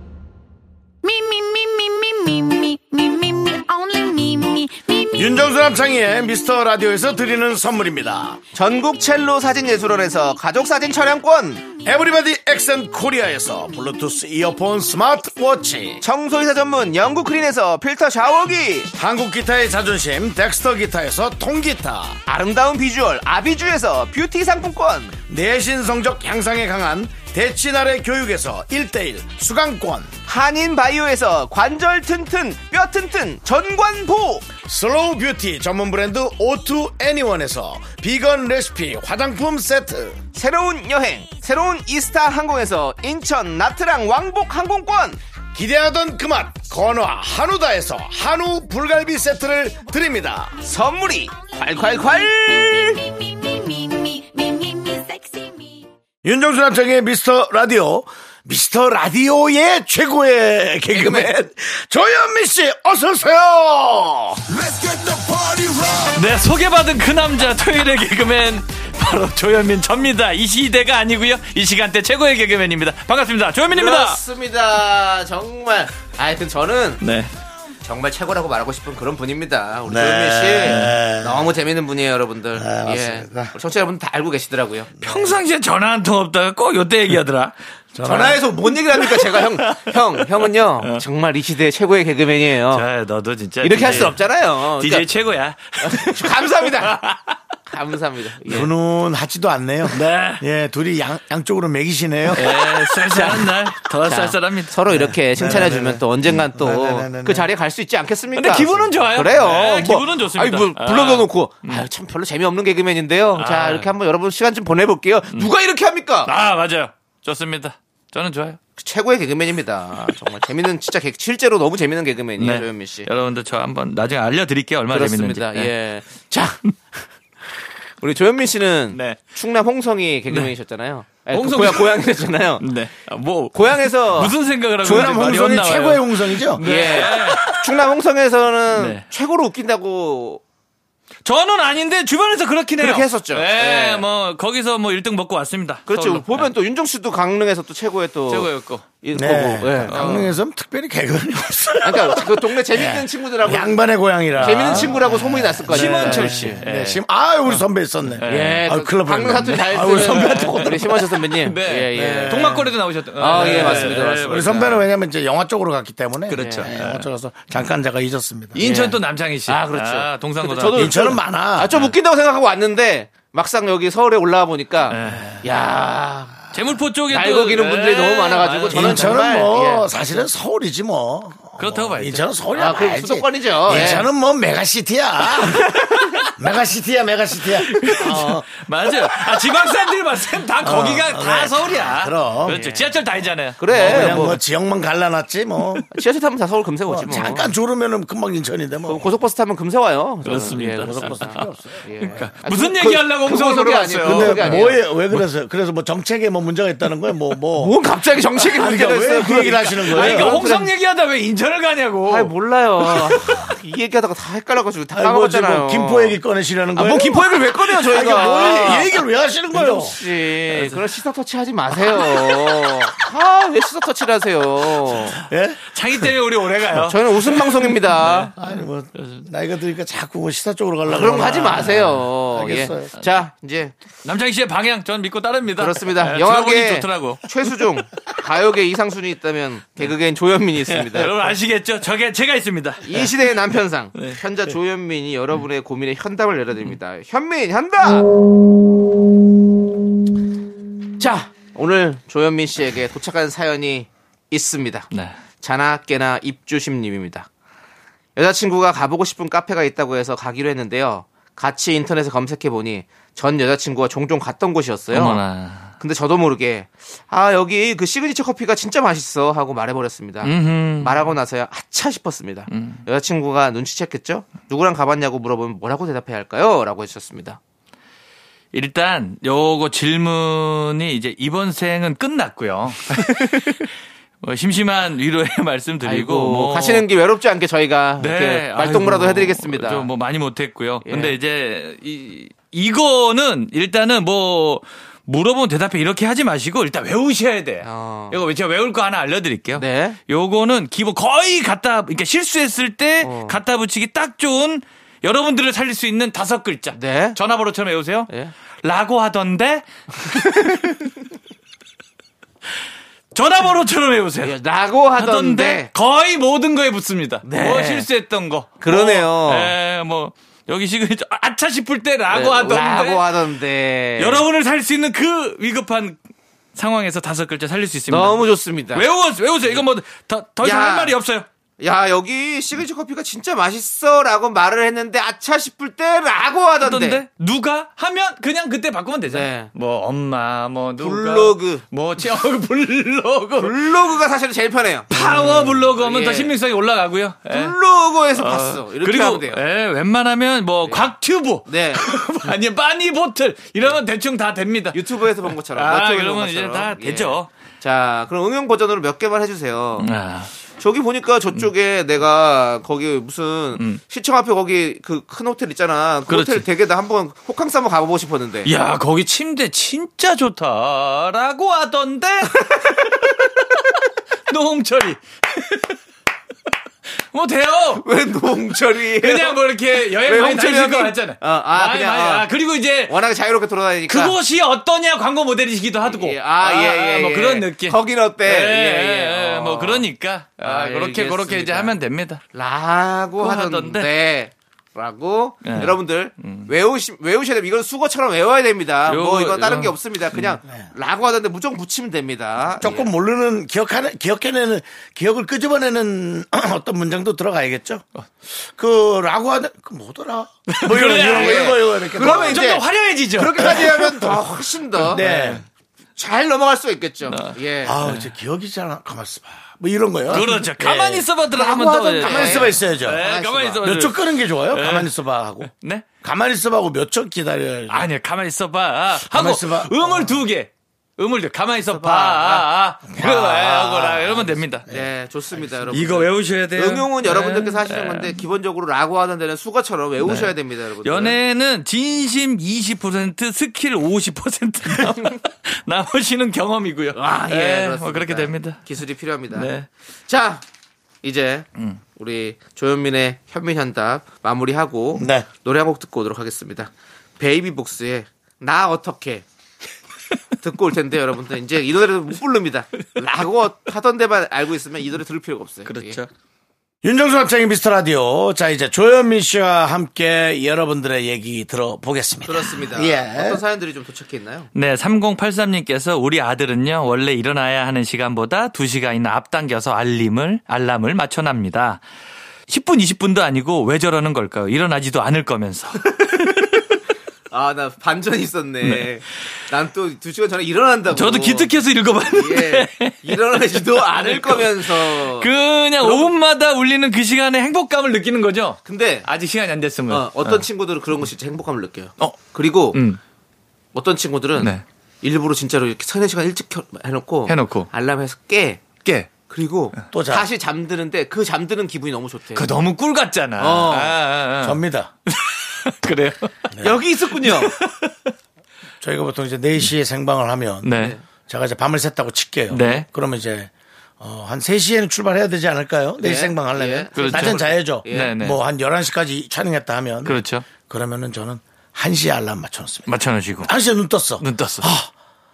Me, me, me, me, me, me, me, me, me, me, only me, me, me, me. 윤정수 남창희 남창희의 미스터 라디오에서 드리는 선물입니다. 전국 첼로 사진예술원에서 가족사진 촬영권 에브리바디 엑센 코리아에서 블루투스 이어폰 스마트워치 청소이사 전문 영국크린에서 어, 필터 샤워기 한국 기타의 자존심 덱스터 기타에서 통기타 아름다운 비주얼 아비주에서 뷰티 상품권 내신 성적 향상에 강한 대치나래 교육에서 1대1 수강권 한인바이오에서 관절 튼튼 뼈 튼튼 전관보 슬로우 뷰티 전문 브랜드 오투 애니원에서 비건 레시피 화장품 세트 새로운 여행 새로운 이스타 항공에서 인천 나트랑 왕복 항공권 기대하던 그 맛 건화 한우다에서 한우 불갈비 세트를 드립니다 선물이 콸콸콸 윤정수 남창의 미스터 라디오 미스터 라디오의 최고의 개그맨 조현민 씨 어서 오세요 네, 소개받은 그 남자 토요일의 개그맨 바로 조현민 접니다. 이 시대가 아니고요. 이 시간대 최고의 개그맨입니다. 반갑습니다. 조현민입니다. 그렇습니다. 정말. 하여튼 저는 네. 정말 최고라고 말하고 싶은 그런 분입니다. 우리 네. 조현민 씨. 너무 재밌는 분이에요, 여러분들. 예. 맞습니다. 네. 우리 청취자분들 다 알고 계시더라고요. 평상시에 전화 한 통 없다가 꼭 요때 얘기하더라. 전화해서 뭔 얘기를 합니까, 제가 형. 형, 네. 형은요. 정말 이 시대 최고의 개그맨이에요. 자, 아, 너도 진짜 이렇게 할 DJ 수 없잖아요. DJ 최고야. 그러니까 감사합니다. 감사합니다. 예. 분은 하지도 않네요. 네. 예, 둘이 양, 양쪽으로 매기시네요. 예, 쌀쌀한 날, 더 자, 쌀쌀합니다. 서로 네. 이렇게 칭찬해주면 또 언젠간 또 네네네네. 그 자리에 갈 수 있지 않겠습니까? 근데 기분은 좋아요. 그래요. 네, 기분은 좋습니다. 아니, 뭐, 아. 불러놓고, 아유, 참 별로 재미없는 개그맨인데요. 자, 아. 음. 이렇게 한번 여러분 시간 좀 보내볼게요. 누가 이렇게 합니까? 그 아, 맞아요. 좋습니다. 저는 좋아요. 최고의 개그맨입니다. 정말 재밌는, 진짜 개- 실제로 너무 재밌는 개그맨이에요, 조현민 씨. 여러분들 저 한번 나중에 알려드릴게요. 얼마나 네. 그렇습니다. 네. 재밌는지. 네. 예. 자, 우리 조현민 씨는 네. 충남 홍성이 개그맨이셨잖아요. 네. 아니, 홍성- 고양, 고양이셨잖아요. 네. 아, 뭐, 고향에서 무슨 생각을 하고 조남 있는지 말이 홍성이 없나봐요. 최고의 홍성이죠? 예. 충남 홍성에서는 네. 최고로 웃긴다고 저는 아닌데 주변에서 그렇긴 해요. 그렇게 했었죠. 예, 예. 뭐 거기서 뭐 1등 먹고 왔습니다. 그렇죠. 서울로. 보면 또 윤정 씨도 강릉에서 또 최고의 또 네, 최고였고. 일 네. 거고. 예. 강릉에서는 특별히 개그는 없어요. 그러니까 그 동네 재밌는 친구들하고 양반의 고향이라. 재밌는 친구라고 소문이 났을 거예요. 심원철 씨. 네, 심, 아, 우리 선배 있었네. 예. 아, 클럽 강릉 사투리 잘 아, 우리 쓰는 선배한테 고 우리 심원철 선배님. 네. 예, 예. 동막거리도 나오셨던. 네. 아, 예, 맞습니다, 맞습니다. 예. 우리 선배는 왜냐면 이제 영화 쪽으로 갔기 때문에. 그렇죠. 예, 영화 쪽에서 잠깐 제가 잊었습니다. 예. 인천 또 남창희 씨. 아, 그렇죠. 동산고등. 저도 인천은 많아. 아, 좀 웃긴다고 생각하고 왔는데 막상 여기 서울에 올라와 네. 보니까 야, 재물포 쪽에 또- 날고기는 예. 분들이 너무 많아가지고 저는 정말 인천은 뭐 예. 사실은 서울이지 뭐. 그렇다고 뭐, 봐야죠. 인천은 서울이 아, 그럼 수도권이죠. 예. 인천은 뭐 메가시티야. 메가시티야, 메가시티야. 그렇죠. 어, 맞아요. 아, 지방 사람들이 봤을 땐 다 거기가 어, 다 네. 서울이야. 그럼. 그렇죠. 지하철 다니잖아요. 아, 예. 그래. 그냥 뭐, 뭐, 지역만 갈라놨지 뭐. 지하철 타면 다 서울 금세 뭐, 오지 뭐. 잠깐 졸으면은 금방 인천인데 뭐. 고속버스 타면 금세 와요. 저는. 그렇습니다. 예, 고속버스 필요 없어요. 예. 그러니까 아, 무슨 그- 얘기 하려고 그- 홍성으로 그거 소리 왔어요. 아니에요. 그거 소리 근데 아니에요. 뭐에 왜 그래서 그래서 뭐 정책에 뭐 문제가 있다는 거예요? 뭐 뭐. 뭔 갑자기 정책이 아니, 문제가 그러니까 있어요? 왜그 얘기를 하시는 거예요? 아니, 그러니까 그럼 홍성 얘기하다 왜 인천을 가냐고. 아 몰라요. 이 얘기하다가 다 헷갈려가지고 다 아니, 뭐 지금 까먹었잖아요. 김포 얘기 꺼내시려는 아, 거예요? 뭐 김포 얘기를 왜 꺼내요 아니, 뭐 그러니까 저희가? 뭘 얘- 얘기를 왜 하시는 거예요? 아, 씨, 그런 시사 터치 하지 마세요. 아, 왜 시사 터치를 하세요? 예? 장희 때문에 우리 오래 가요. 저희는 웃음 방송입니다. 아니 뭐 나이가 드니까 자꾸 뭐 시사 쪽으로 가려고 그런 거 하지 그러나. 마세요. 알겠어요. 예. 자, 이제 남창희 씨의 방향 전 믿고 따릅니다. 그렇습니다. 예, 영화계 들어보니 좋더라고. 최수종, 가요계 이상순이 있다면 개그계엔 조현민이 네, 있습니다. 여러분 아시겠죠? 저게 제가 있습니다. 이 시대의 남편상 네. 현자 조현민이 음. 여러분의 고민에 현답을 내려드립니다. 현민 현답. 자 오늘 조현민 씨에게 도착한 사연이 있습니다. 네. 자나깨나 입주심님입니다. 여자친구가 가보고 싶은 카페가 있다고 해서 가기로 했는데요. 같이 인터넷에 검색해 보니 전 여자친구가 종종 갔던 곳이었어요. 어머나. 근데 저도 모르게 아 여기 그 시그니처 커피가 진짜 맛있어 하고 말해버렸습니다. 말하고 나서야 아차 싶었습니다. 음. 여자친구가 눈치챘겠죠? 누구랑 가봤냐고 물어보면 뭐라고 대답해야 할까요? 라고 해주셨습니다. 일단 요거 질문이 이제 이번 생은 끝났고요. 뭐 심심한 위로의 말씀 드리고 아이고 뭐 가시는 길 외롭지 않게 저희가 네, 이렇게 말동무라도 아이고, 해드리겠습니다. 저뭐 많이 못했고요. 예. 근데 이제 이 이거는 일단은 뭐 물어본 대답에 이렇게 하지 마시고 일단 외우셔야 돼. 어. 요 이거 제가 외울 거 하나 알려드릴게요. 네. 요거는 기본 거의 갖다 그러니까 실수했을 때 어. 갖다 붙이기 딱 좋은 여러분들을 살릴 수 있는 다섯 글자. 네. 전화번호처럼 외우세요. 예. 라고 하던데. 전화번호처럼 외우세요. 예, 라고 하던데 하던데. 네. 거의 모든 거에 붙습니다. 뭐 실수했던 거. 그러네요. 뭐, 예, 뭐 여기 시그니처 아차 싶을 때라고 하던데. 네, 라고 하던데. 여러분을 살 수 있는 그 위급한 상황에서 다섯 글자 살릴 수 있습니다. 너무 좋습니다. 외워 외우세요. 이건 뭐더더 이상 야. 할 말이 없어요. 야 여기 시그니처 커피가 진짜 맛있어라고 말을 했는데 아차 싶을 때라고 하던데. 하던데 누가 하면 그냥 그때 바꾸면 되잖아요. 네. 뭐 엄마 뭐 누가 블로그. 뭐 제- 어, 블로그 블로그가 사실은 제일 편해요. 파워 블로그 하면 더 예. 아. 신빙성이 올라가고요. 예. 블로그에서 봤어. 이렇게 그리고 하면 돼요. 예, 웬만하면 뭐 곽튜브 네. 예. 아니 빠니 보틀 이러면 대충 다 됩니다. 유튜브에서 본 것처럼. 아, 너쪽에서 그러면 본 이제 것처럼. 다 예. 되죠. 자, 그럼 응용 버전으로 몇 개만 해주세요. 아, 저기 보니까 저쪽에 음. 내가 거기 무슨 시청 앞에 거기 그 큰 호텔 있잖아. 그 그렇지. 호텔 되게 나 한번 호캉스 한번 가보고 싶었는데. 야 거기 침대 진짜 좋다라고 하던데 노홍철이 뭐 돼요. 왜 농철이? 그냥 뭐 이렇게 여행 왜 많이 홍철이 다니실 것 형이- 같잖아요. 어, 아, 그냥, 어. 아, 그리고 이제 워낙에 자유롭게 돌아다니니까. 그곳이 어떠냐 광고 모델이시기도 하고. 예, 아, 예, 예, 아, 뭐 예. 그런 느낌. 거긴 어때? 예, 예, 예. 예, 어. 뭐 그러니까 아, 아, 그렇게 그렇게 이제 알겠습니다. 하면 됩니다. 라고 하던데. 라고 예. 여러분들 외우시 외우셔야 됩니다. 이건 수거처럼 외워야 됩니다. 뭐 요거, 이건 다른 요거. 게 없습니다. 그냥 라고 하던데 무조건 붙이면 됩니다. 예. 조금 모르는 기억하는 기억해내는 기억을 끄집어내는 어떤 문장도 들어가야겠죠. 그라고 하는 그 뭐더라. 뭐 이런 그래, 이런 거 예. 이런 거 이런 거 이렇게. 그러면 좀 이제 더 화려해지죠. 그렇게까지 하면 더 훨씬 더 잘 네. 넘어갈 수 있겠죠. 예. 아우 제 기억이잖아. 가만있어 봐. 뭐 이런 거요. 그렇죠. 가만히 있어봐 들어가면 라고 더. 하던데. 가만히 있어봐 있어야죠. 예, 가만히 있어봐. 몇 초 끄는 게 좋아요? 가만히 있어봐 하고. 네? 가만히 있어봐 하고 몇 초 기다려야죠. 아니야 가만히 있어봐. 하고 가만히 있어봐. 음을 두 개. 음을 두 개. 가만히 있어봐. 그거라 이러면 됩니다. 네, 좋습니다, 여러분. 이거 외우셔야 돼요. 응용은 네. 여러분들께서 하시는 건데 기본적으로 라고 하던 데는 수거처럼 외우셔야 됩니다, 여러분. 연애는 진심 20% 스킬 50% 남- 남으시는 경험이고요. 아, 예, 예, 그렇습니다. 뭐 그렇게 됩니다. 기술이 필요합니다. 네. 음. 자, 이제 우리 조현민의 현민현답 마무리하고 네. 노래 한 곡 듣고 오도록 하겠습니다. 베이비복스의 나 어떻게 듣고 올 텐데 여러분들 이제 이 노래를 못 부릅니다. 라고 하던 데만 알고 있으면 이 노래 들을 필요가 없어요. 그렇죠. 예. 윤정수 합창의 미스터 라디오. 자, 이제 조현민 씨와 함께 여러분들의 얘기 들어보겠습니다. 그렇습니다. 예. 어떤 사연들이 좀 도착해 있나요? 네, 3083님께서 우리 아들은요, 원래 일어나야 하는 시간보다 2시간이나 앞당겨서 알림을, 알람을 맞춰납니다. 10분, 20분도 아니고 왜 저러는 걸까요? 일어나지도 않을 거면서. 아, 나 반전이 있었네. 난 또 두 시간 전에 일어난다고. 저도 기특해서 읽어봤는데. 예. 일어나지도 않을 거면서. 그냥 5분마다 울리는 그 시간에 행복감을 느끼는 거죠? 근데 아직 시간이 안 됐으면. 어, 어떤 친구들은 그런 거 진짜 행복감을 느껴요. 어. 그리고 음. 어떤 친구들은 네. 일부러 진짜로 이렇게 서너 시간 일찍 켜- 해놓고 해놓고. 알람해서 깨 깨. 어. 그리고 또 자. 다시 잠드는데 그 잠드는 기분이 너무 좋대요. 그 너무 꿀 같잖아. 어. 아, 아, 아. 접니다. 그래요? 네. 여기 있었군요. 네. 저희가 보통 이제 4시에 생방을 하면 네. 제가 이제 밤을 샜다고 칠게요. 네. 그러면 이제 어, 한 3시에는 출발해야 되지 않을까요? 4시 네. 생방 예. 하려면. 그렇죠. 낮엔 자야죠. 예. 네, 네. 뭐 한 11시까지 촬영했다 하면. 그렇죠. 그러면은 저는 1시에 알람 맞춰놓습니다. 맞춰놓으시고. 1시에 눈 떴어. 눈 떴어. 아,